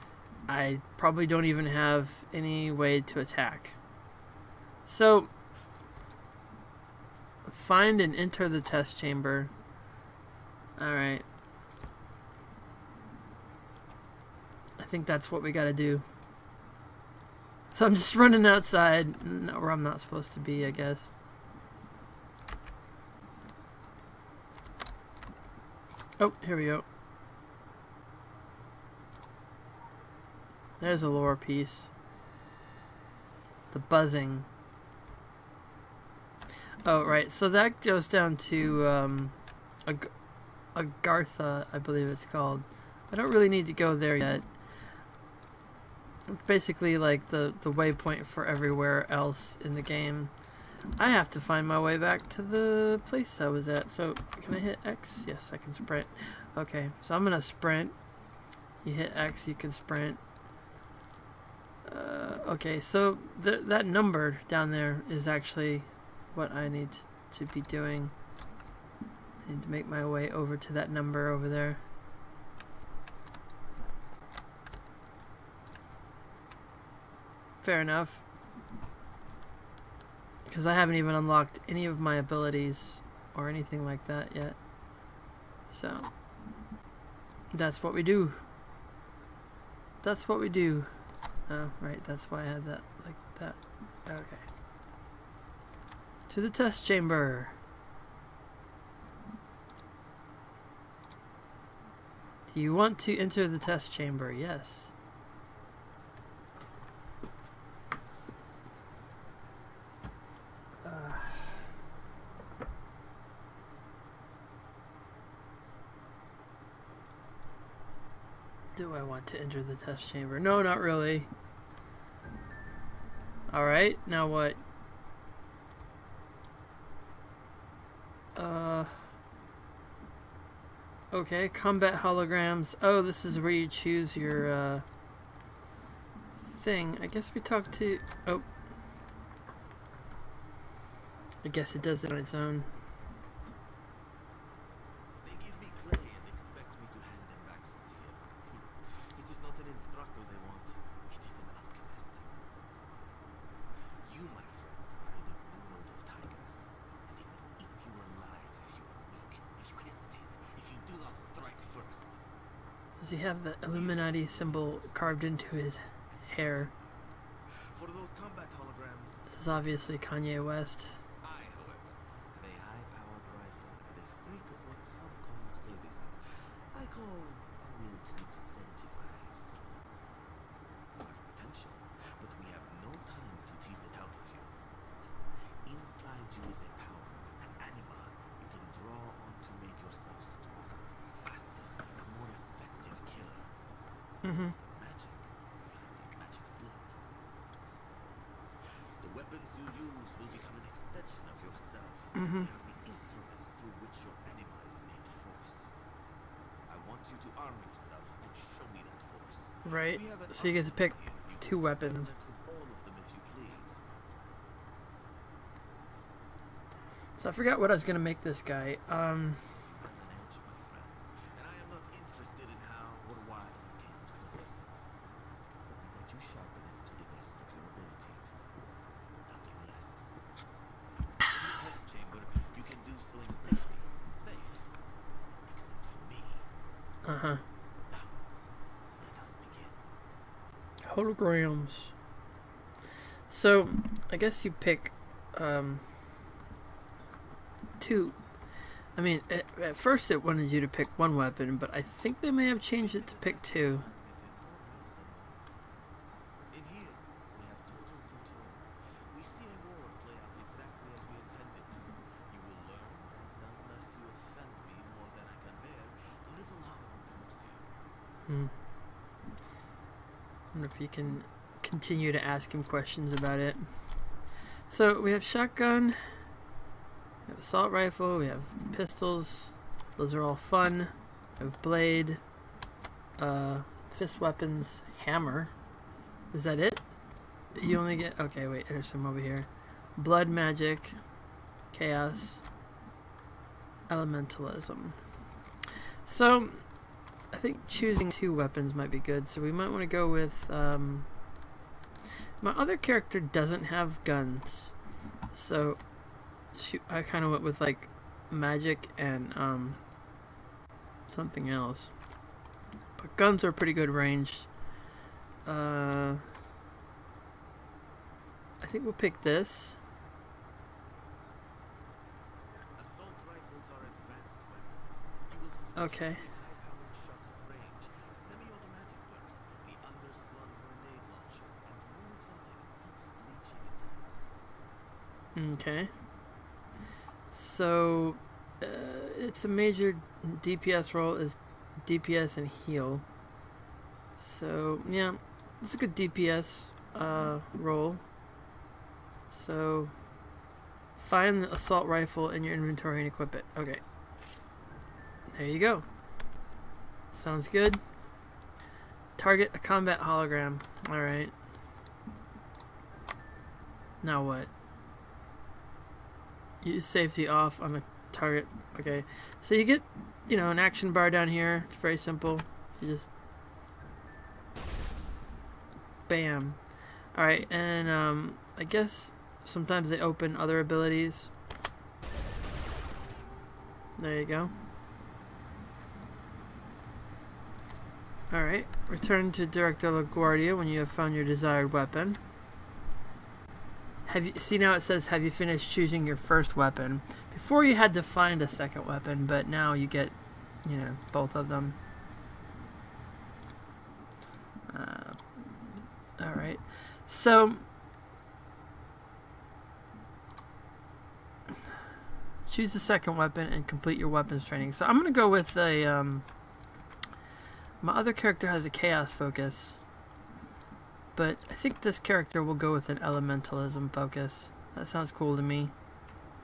I probably don't even have any way to attack. So, find and enter the test chamber. Alright. Think that's what we gotta do. So I'm just running outside, where I'm not supposed to be, I guess. Oh, here we go. There's a lore piece. The buzzing. Oh, right. So that goes down to um, Ag Agartha, I believe it's called. I don't really need to go there yet. Basically like the, the waypoint for everywhere else in the game. I have to find my way back to the place I was at. So, can I hit X? Yes, I can sprint. Okay, so I'm going to sprint. You hit X, you can sprint. Uh, okay, so th that number down there is actually what I need to be doing. I need to make my way over to that number over there. Fair enough. Because I haven't even unlocked any of my abilities or anything like that yet. So, that's what we do. That's what we do. Oh, right, that's why I had that like that. Okay. To the test chamber. Do you want to enter the test chamber? Yes. To enter the test chamber? No, not really. Alright, now what? Uh... Okay, combat holograms. Oh, this is where you choose your, uh... Thing. I guess we talked to... Oh. I guess it does it on its own. Have the Illuminati symbol carved into his hair? For those combat holograms, This is obviously Kanye West. I, however, have a high-powered rifle and a streak of what some call sadism. I call a will to incentivize. You have potential, but we have no time to tease it out of you. Inside you is a power, an anima you can draw on to make yourself stronger, faster, a more effective killer. Mm-hmm. It's the magic behind the magic bullet. The weapons you use will become an extension of yourself. Mhm. They are the instruments through which your anima is made force. I want you to arm yourself and show me that force. Right. We have an So you get to pick two weapons. So I forgot what I was gonna make this guy. Um, I'm an edge, my friend, and I am not interested in how or why you came to possess it. Only that you sharpen it to the best of your abilities. Nothing less. In the test chamber, you can do so in safety. Safe. Except for me. uh huh. Now, let us begin. Holograms. So, I guess you pick um, two. I mean, at, at first it wanted you to pick one weapon, but I think they may have changed it to pick two. In here, we have total control. We see a war play out exactly as we intended to. You will learn, and unless you offend me more than I can bear, little harm comes to you. Hmm. Wonder if you can continue to ask him questions about it. So we have shotgun, we have assault rifle, we have pistols. Those are all fun. We have blade, uh, fist weapons, hammer. Is that it? You only get okay. Wait, there's some over here. Blood magic, chaos, elementalism. So choosing two weapons might be good, so we might want to go with. Um, my other character doesn't have guns, so shoot, I kind of went with like magic and um, something else. But guns are pretty good range. Uh, I think we'll pick this. Assault rifles are advanced weapons. You will smash Okay. with high-powered shots at range, semi-automatic bursts, the underslung grenade launcher, and more exotic pulse leeching attacks. Okay. So, uh, it's a major DPS role is DPS and heal. So yeah, it's a good DPS uh, role. So find the assault rifle in your inventory and equip it. Okay. There you go. Sounds good. Target a combat hologram. Alright. Now what? Use safety off on the target. Okay. So you get, you know, an action bar down here. It's very simple. You just bam. Alright, and um I guess sometimes they open other abilities. There you go. Alright, return to Director LaGuardia when you have found your desired weapon. Have you see now it says have you finished choosing your first weapon? Before you had to find a second weapon, but now you get, you know, both of them. Uh, all right. So choose the second weapon and complete your weapons training. So I'm gonna go with a um. My other character has a chaos focus. But I think this character will go with an elementalism focus. That sounds cool to me.